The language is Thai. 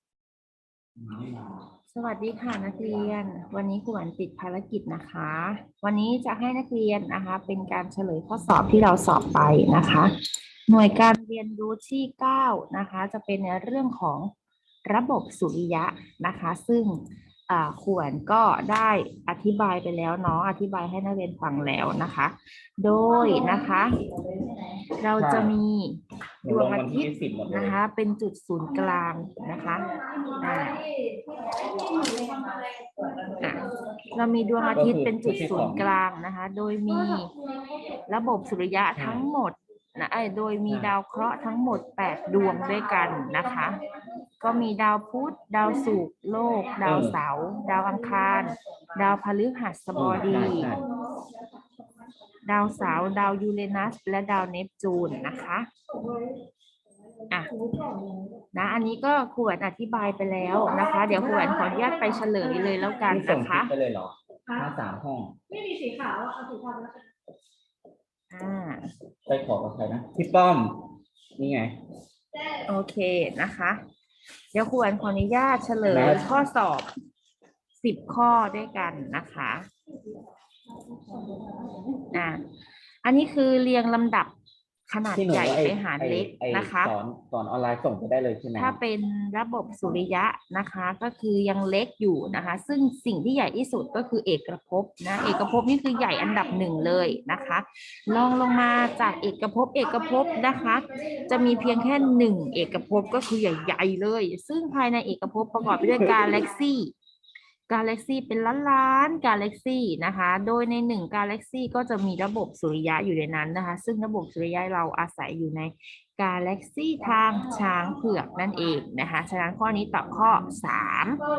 สวัสดีค่ะนักเรียน วันนี้ครูหวันติดภารกิจนะคะ วันนี้จะให้นักเรียนนะคะ เป็นการเฉลยข้อสอบที่เราสอบไปนะคะ หน่วยการเรียนรู้ที่9นะคะ จะเป็นในเรื่องของระบบสุริยะนะคะ ซึ่ง อ่าครูหวันก็ได้อธิบายไปแล้วเนาะอธิบายให้นักเรียนฟังแล้วนะคะ โดยนะคะ เราจะมีดวงอาทิตย์นะคะ เป็นจุดศูนย์กลางนะคะอ่าเรามีดวงอาทิตย์เป็นจุดศูนย์กลางนะคะ โดยมีระบบสุริยะทั้งหมดนะเอ้ยโดยมีดาวเคราะห์ทั้งหมด 8 ดวงด้วยกันนะคะ ก็มีดาวพุธดาวศุกร์โลก ดาวเสาร์ดาวอังคาร ดาวพฤหัสบดีดาวเสาร์ดาวยูเรนัส และดาวเนปจูนนะคะอะนะอันนี้ก็ครูแหวนอธิบายไปแล้วนะคะ เดี๋ยวครูแหวนขออนุญาตไปเฉลยเลยแล้วกันที่ส่งนะคลิคะปไปเลยเหรอห้าสามห้องไม่มีสีขาวอะเอาสีขาวแล้วกันอ่า ไปขอกับใครนะพี่ป้อม นี่ไง โอเคนะคะ เดี๋ยวครูแหวนขออนุญาตเฉลยได้ข้อสอบสิบข้อด้วยกันนะคะอ่าอันนี้คือเรียงลำดับ ขนาดที่หนูใหญ่ไอ้ไปหารเล็กไอ้นะคะสอนสอนออนไลน์ส่งไปได้เลยใช่ไหมถ้าเป็นระบบสุริยะนะคะ ก็คือยังเล็กอยู่นะคะ ซึ่งสิ่งที่ใหญ่ที่สุดก็คือเอกภพนะ เอกภพนี่คือใหญ่อันดับหนึ่งเลยนะคะลองลงมาจากเอกภพเอกภพนะคะ จะมีเพียงแค่หนึ่งเอกภพก็คือใหญ่ๆเลย ซึ่งภายในเอกภพประกอบไปด้วยกาแล็กซี่ กาแล็กซี่เป็นล้านๆกาแล็กซี่นะคะ โดยในหนึ่งกาแล็กซี่ก็จะมีระบบสุริยะอยู่ในนั้นนะคะ ซึ่งระบบสุริยะเราอาศัยอยู่ใน กาแล็กซี่ทางช้างเผือกนั่นเองนะคะฉะนั้นข้อนี้ตอบข้อ